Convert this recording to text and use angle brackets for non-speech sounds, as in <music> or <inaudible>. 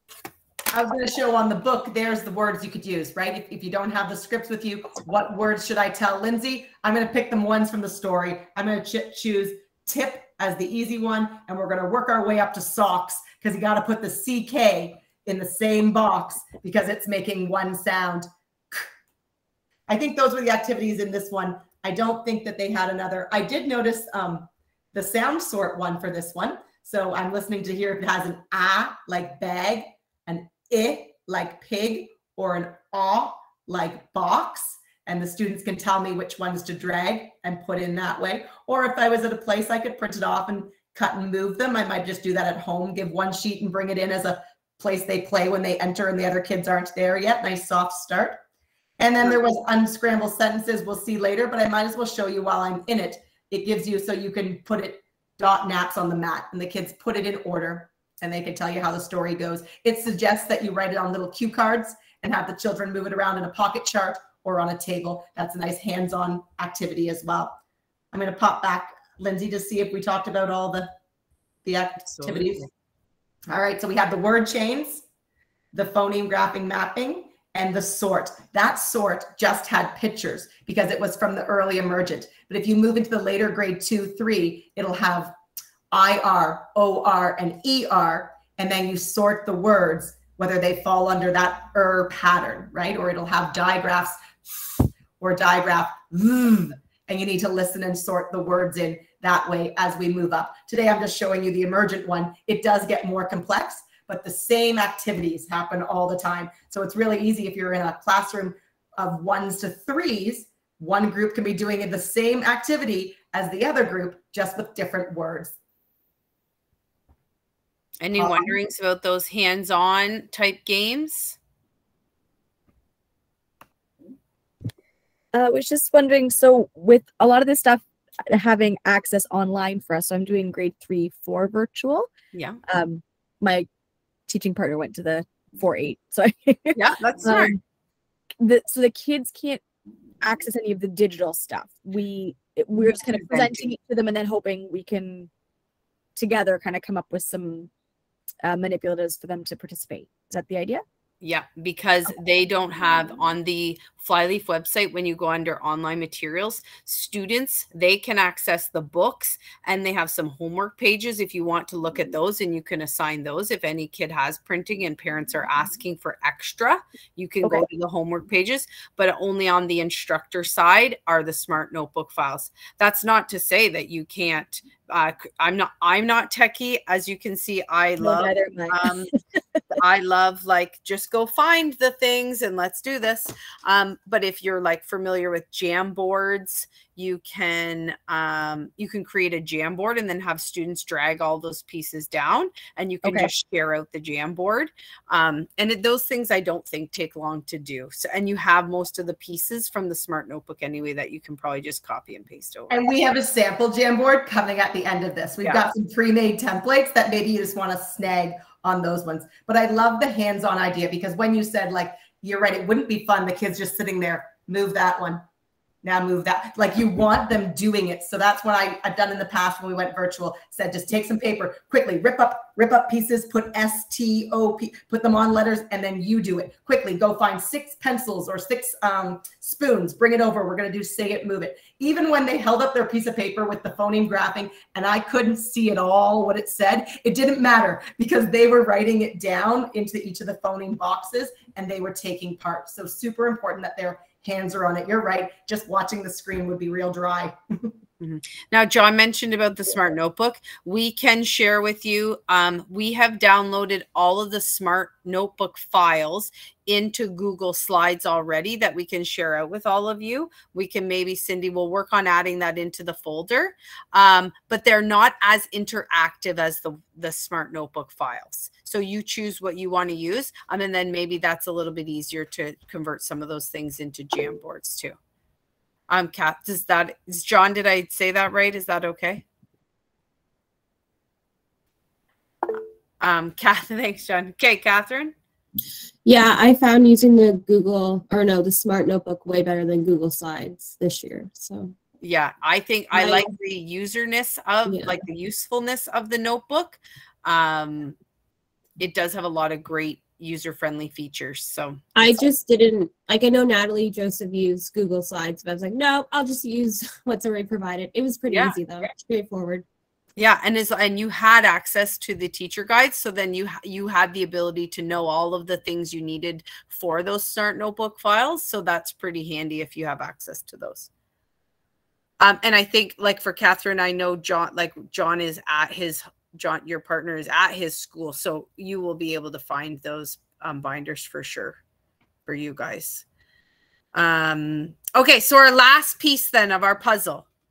I was going to show on the book, there's the words you could use, right? If, if you don't have the scripts with you, what words should I tell Lindsay? I'm going to pick them ones from the story. I'm going to ch- choose tip as the easy one, and we're going to work our way up to socks because you got to put the CK in the same box because it's making one sound. I think those were the activities in this one. I don't think that they had another. I did notice um, the sound sort one for this one. So I'm listening to hear if it has an ah like bag, an i like pig, or an ah like box. And the students can tell me which ones to drag and put in that way. Or if I was at a place, I could print it off and cut and move them. I might just do that at home, give one sheet and bring it in as a place they play when they enter and the other kids aren't there yet. Nice soft start. And then there was unscrambled sentences we'll see later, but I might as well show you while I'm in it. It gives you so you can put it dot naps on the mat and the kids put it in order and they can tell you how the story goes. It suggests that you write it on little cue cards and have the children move it around in a pocket chart or on a table. That's a nice hands-on activity as well. I'm going to pop back, Lindsay, to see if we talked about all the, the activities. All right, so we have the word chains, the phoneme grapheme mapping, and the sort. That sort just had pictures because it was from the early emergent. But if you move into the later grade two, three, it'll have IR, OR, and ER, and then you sort the words, whether they fall under that er pattern, right? Or it'll have digraphs or digraph, and you need to listen and sort the words in that way as we move up. Today, I'm just showing you the emergent one. It does get more complex, but the same activities happen all the time. So it's really easy if you're in a classroom of ones to threes, one group can be doing the same activity as the other group, just with different words. Any Um, wonderings about those hands-on type games? I was just wondering so with a lot of this stuff having access online for us so i'm doing grade three four virtual Yeah. um my teaching partner went to the four eight. <laughs> So Yeah, that's smart. um, the, so the kids can't access any of the digital stuff. We it- we're just kind of presenting it to them and then hoping we can together kind of come up with some uh, manipulatives for them to participate. Is that the idea? Yeah, because they don't have on the Flyleaf website when you go under online materials, students they can access the books and they have some homework pages if you want to look at those and you can assign those if any kid has printing and parents are asking for extra, you can go to the homework pages, but only on the instructor side are the smart notebook files. That's not to say that you can't uh, I'm not I'm not techie as you can see I No, love I. um, I love like just go find the things and let's do this. Um, but if you're like familiar with Jamboards, you can um, you can create a Jamboard and then have students drag all those pieces down, and you can Okay. just share out the Jamboard. Um, and it, those things I don't think take long to do. So and you have most of the pieces from the smart notebook anyway that you can probably just copy and paste over. And we have a sample Jamboard coming at the end of this. We've Yeah. got some pre-made templates that maybe you just want to snag on those ones. But I love the hands-on idea because when you said like, you're right, it wouldn't be fun. The kids just sitting there, move that one. Now move that. Like you want them doing it. So that's what I, I've done in the past when we went virtual. Said just take some paper, quickly rip up, rip up pieces, put S T O P, put them on letters, and then you do it. Quickly go find six pencils or six um, spoons. Bring it over. We're gonna do say it, move it. Even when they held up their piece of paper with the phoneme grapheme, and I couldn't see at all what it said, it didn't matter because they were writing it down into each of the phoneme boxes and they were taking part. So super important that their hands are on it. You're right. Just watching the screen would be real dry. <laughs> Now, John mentioned about the smart notebook. We can share with you. Um, we have downloaded all of the smart notebook files into Google Slides already that we can share out with all of you. We can maybe, Cindy, will work on adding that into the folder, um, but they're not as interactive as the, the smart notebook files. So you choose what you want to use. Um, and then maybe that's a little bit easier to convert some of those things into Jamboards too. Um, Kath, does that is John? Did I say that right? Is that okay? Um, Kath, <laughs> thanks, John. Okay, Catherine. Yeah, I found using the Google or no, the Smart Notebook way better than Google Slides this year. So Yeah, I think I like the userness of Yeah. like the usefulness of the notebook. Um, it does have a lot of great user-friendly features. So I just didn't like I know Natalie Joseph used Google Slides, but I was like, no, I'll just use <laughs> what's already provided. It was pretty Yeah. easy though, straightforward. Yeah, and as and you had access to the teacher guides, so then you you had the ability to know all of the things you needed for those Smart Notebook files. So that's pretty handy if you have access to those. Um, and I think like for Catherine, I know John, like John is at his John, your partner is at his school, so you will be able to find those um, binders for sure for you guys. Um, okay, so our last piece then of our puzzle